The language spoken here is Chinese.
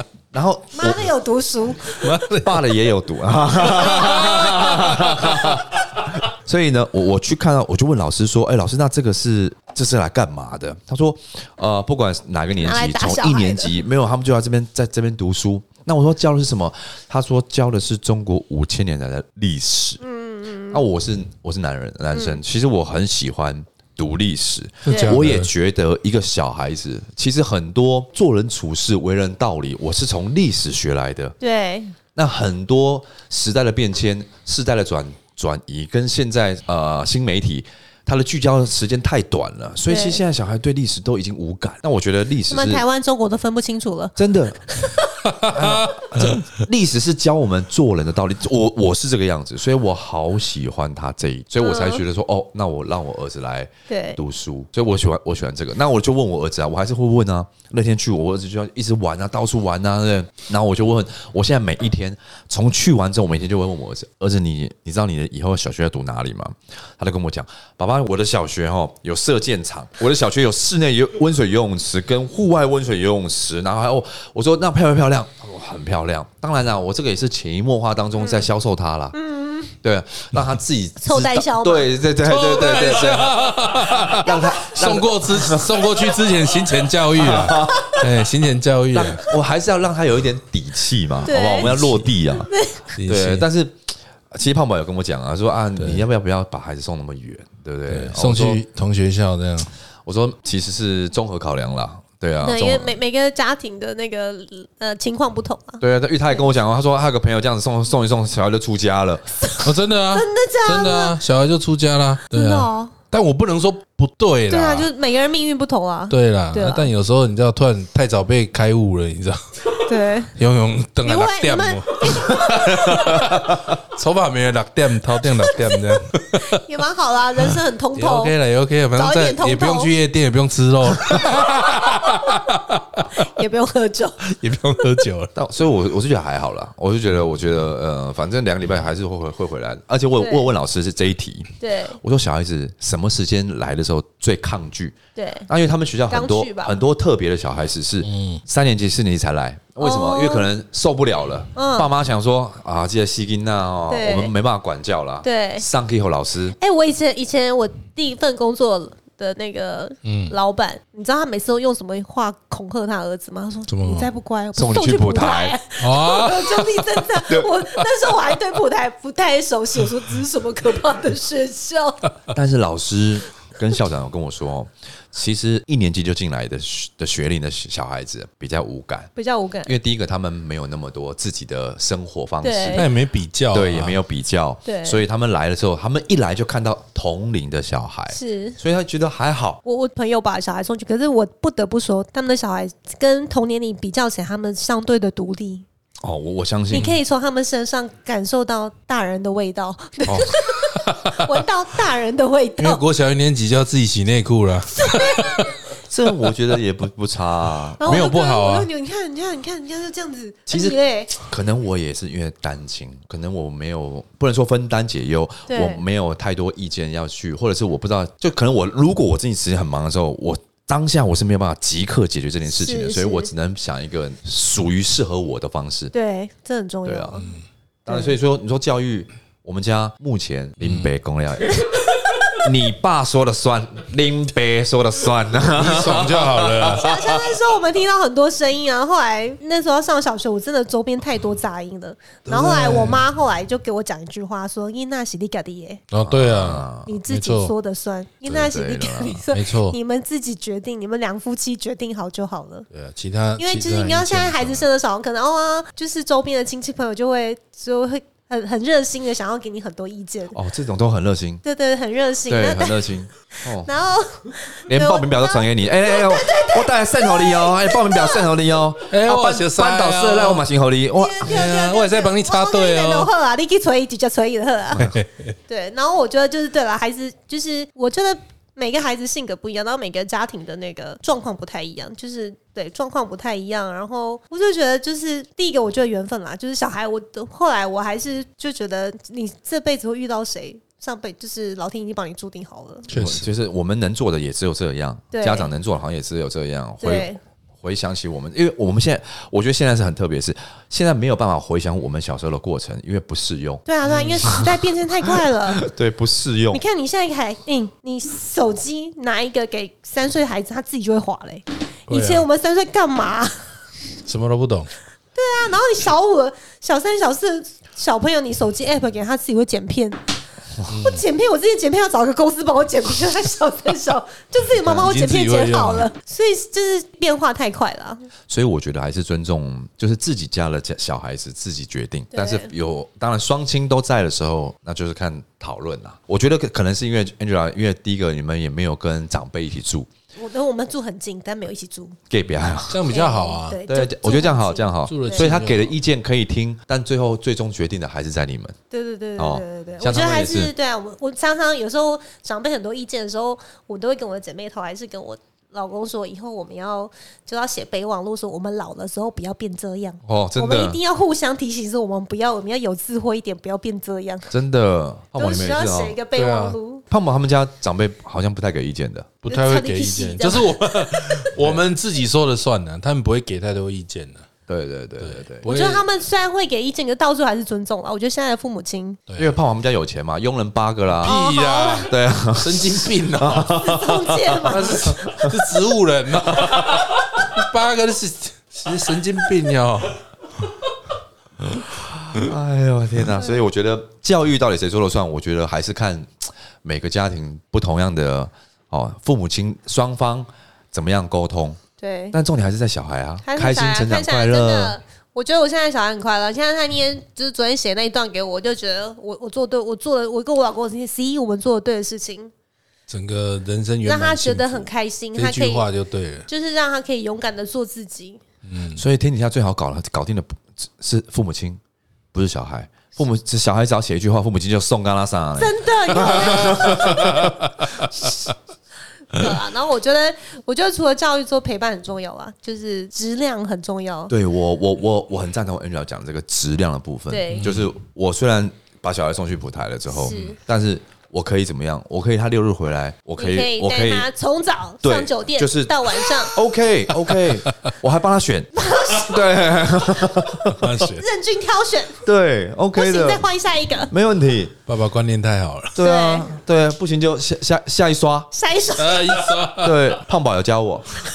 然后妈的有读书， 我爸的也有读啊。 所以呢，我我去看到，我就问老师说：“哎、老师，那这个是这是来干嘛的？”他说：“呃，不管哪个年拿来级，打小从孩一的年级没有，他们就要这边在这边读书。”那我说教的是什么？他说教的是中国五千年来的历史。嗯嗯。那我是我是男人男嗯生，其实我很喜欢读历史，真的假的我也觉得一个小孩子其实很多做人处事、为人道理，我是从历史学来的。对那很多时代的变迁、世代的转转移，跟现在呃新媒体，他的聚焦的时间太短了，所以其实对现在小孩对历史都已经无感。那我觉得历史他是们台湾、中国都分不清楚了。真的，啊这历史是教我们做人的道理。我我是这个样子，所以我好喜欢他这一，所以我才觉得说，哦，那我让我儿子来对，读书，所以我喜欢我喜欢这个。那我就问我儿子啊，我还是会问啊。那天去我儿子就要一直玩啊，到处玩啊，对。然后我就问，我现在每一天从去完之后，我每天就会问我儿子，儿子你你知道你的以后小学要读哪里吗？他就跟我讲，爸爸，我的小学哦有射箭场，我的小学有室内游温水游泳池跟户外温水游泳池，然后还有我说那漂不漂亮？他说很漂亮。当然啦、我这个也是潜移默化当中在销售它啦。对，让他自己知嗯道凑代销嘛对对对对对对对，让他让送 过之送过去之前行前教育 啊，哎，行前教育啊，我还是要让他有一点底气嘛，好不对好？我们要落 地啊，理对解。但是呃其实胖宝有跟我讲啊，说啊，你要不要不要把孩子送那么远，对不对？送我说去同学校这样，我说其实是综合考量啦，对啊，对，因综为合每每个家庭的那个呃情况不同啊。对啊，因为他也跟我讲哦，他说他有个朋友这样子送送一送，小孩就出家了，哦，真的啊，真的假的啊，小孩就出家啦，真对的啊，哦，但我不能说不对啦，对啊，就是每个人命运不同啊。对啦对啦啊但有时候你知道，突然太早被开悟了， 你知道，对，永永等你来会六点 你哦，头发没有六点，头顶六点这样，也蛮好啦，人生很通也透， OK 了，也 OK 了，早反一点正通在也不用透去夜店，也不用吃肉， 也不用喝酒。也不用喝酒 了。但所以我，我是觉得还好啦，我就觉得，我觉得，呃，反正两个礼拜还是会回会回来的，而且我有对我有问老师是这一题，对我说小孩子什么时间来的时候最抗拒？对，那啊因为他们学校很多刚去吧很多特别的小孩子是三年级、四年级才来，为什么？哦嗯因为可能受不了了，爸妈想说啊，记得吸金呐哦，对我们没办法管教啦。对上课以后老师哎、我以前以前我第一份工作的那个嗯老板，你知道他每次都用什么话恐吓他儿子吗？他说：“怎么你再不乖，我送你送去去普普台台。哦， 我就地真 的，我那时候我还对普台不太熟悉，我说这是什么可怕的学校？ 但是老师跟校长有跟我说哦，其实一年级就进来的学的学龄的小孩子比较无感，比较无感因。为第一个他们没有那么多自己的生活方式对。那也没比较啊，对，也没有比较，对所以他们来的时候，他们一来就看到同龄的小孩，是所以他觉得还好，我我朋友把小孩送去，可是我不得不说，他们的小孩跟同年龄比较起来，他们相对的独立。哦，我我相信你可以从他们身上感受到大人的味道，哦， 闻到大人的味 因为道。国小一年级就要自己洗内裤 了，这我觉得也不不差、 啊。然后没我就有不跟好啊我就你看，你看，你看，你看，就这样子。其实啊你嘞，可能我也是因为担心，可能我没有不能说分担解忧，对我没有太多意见要去，或者是我不知道，就可能我如果我自己时间很忙的时候，我当下我是没有办法即刻解决这件事情的，是所以我是只能想一个属于适合我的方式。对，这很重对要。啊，当然，所以说你说教育，我们家目前林北公料。嗯 你爸说了算，林北说了算 爽就好了啦。像那时候我们听到很多声音啊，后来那时候上小学，我真的周边太多杂音了。然后后来我妈后来就给我讲一句话，说：“伊娜喜利嘎的耶，哦，对啊，你自己没错说的算。伊娜喜利嘎的算，没错你们自己决定，你们两夫妻决定好就好了。”对啊，其他因为其实他你知道，意见现在孩子不生的少，可能哦、啊，就是周边的亲戚朋友就会就会很很热心的想要给你很多意见，哦，这种都很热心，对对，很热心。对，那很热心。哦，然后连报名表都传给你，哎哎哎，我我带来扇头你哦，哎，报名表扇头你哦，哎啊我班熟悉班导哦师的来我马行头你，哇，对啊，我也在帮你插队都哦。喝啊，你去锤几就锤一喝 啊。对，然后我觉得就是对了，孩子就是我觉得每个孩子性格不一样，然后每个家庭的那个状况不太一样，就是对状况不太一样。然后我就觉得，就是第一个，我觉得缘分啦，就是小孩我，都后来我还是就觉得你这辈子会遇到谁，上辈就是老天已经帮你注定好了。确实，就是我们能做的也只有这样，对家长能做的好像也只有这样，回对，回想起我们，因为我们现在，我觉得现在是很特别，是现在没有办法回想我们小时候的过程，因为不适用，对啊，对啊，因为时代变迁太 快了。对，不适用你，看你现在还，嗯，你手机拿一个给三岁孩子，他自己就会滑嘞、对啊以前我们三岁干嘛？ 什么都不懂，然后你小五、小三、小四小朋友，你手机 app 给他自己会剪片，我剪片，我之前剪片要找一个公司帮我剪，不就在小三小， 就自己妈妈我剪片剪好了，啊所以就是变化太快了啊。所以我觉得还是尊重，就是自己家的家小孩子自己决定。对但是有当然双亲都在的时候，那就是看讨论啦。我觉得可可能是因为 Angela，因为第一个你们也没有跟长辈一起住我跟我们住很近，但没有一起住， ，gay 比较好。这样比较好啊。 对，对哎就，我觉得这样住好，很近这样好。住得近所以他就给的好意见可以听，但最后最终决定的还是在你们。对对对对哦对对对，我像觉得他们还也是是对啊，我我常常有时候长辈很多意见的时候，我都会跟我的姐妹头，还是跟我老公说，以后我们要就要写备忘录，说我们老的时候不要变这样。哦，我真们一的定，要互相提醒，说我们不要，我们要有智慧一点，不要变这样。真的。都胖宝你需们也要是写一哦。个备忘录。胖宝他们家长辈好像不太给意见的。不太会给意见，就就是是差我们我 们自己说了算了，他们不会给太多意见的。对对对对对。我我觉得他们虽然会给意见，可到最后还是尊重了。我觉得现在的父母 亲 因为胖宝他们家有钱嘛，佣人八个啦。屁哦啦，对啊， 神经病啊，中介 嘛，他是哦是植物人啊， 八个是是神经病哦。哎呦天哪！ 所以我觉得教育到底谁说了算？我觉得还是看每个家庭不同样的哦，父母亲双方怎么样沟通。对，但重点还是在小孩啊，开心成长看起来快真乐的。。我觉得我现在小孩很快乐。现在他念就是昨天写那一段给我，我就觉得我我做对，我做了我跟我老公的事情，十一我们做的对的事情，整个人生圆让满他觉得很幸开心，福他这可句以话就对了。就是让他可以勇敢的做自己。所以天底下最好搞了搞定的不是父母亲，不是小孩。父母小孩只要写一句话，父母亲就送干拉上来。真的有 啊。对啊，然后我觉得，我觉得除了教育之后，陪伴很重要啊，就是质量很重要。对我，我我我很赞同 Angel 讲这个质量的部分。对就是我虽然把小孩送去普台了之后是，但是我可以怎么样？我可以他六日回来，我可你以，我可带以他从早对上九点，就是到晚上 OK OK，我还帮他选，对他选任君挑选，对不 OK 行再的，换下一个没问题。爸爸观念太 好了，对啊，对，不行就下下下一刷。筛选。呃，一说对，胖宝有 教我，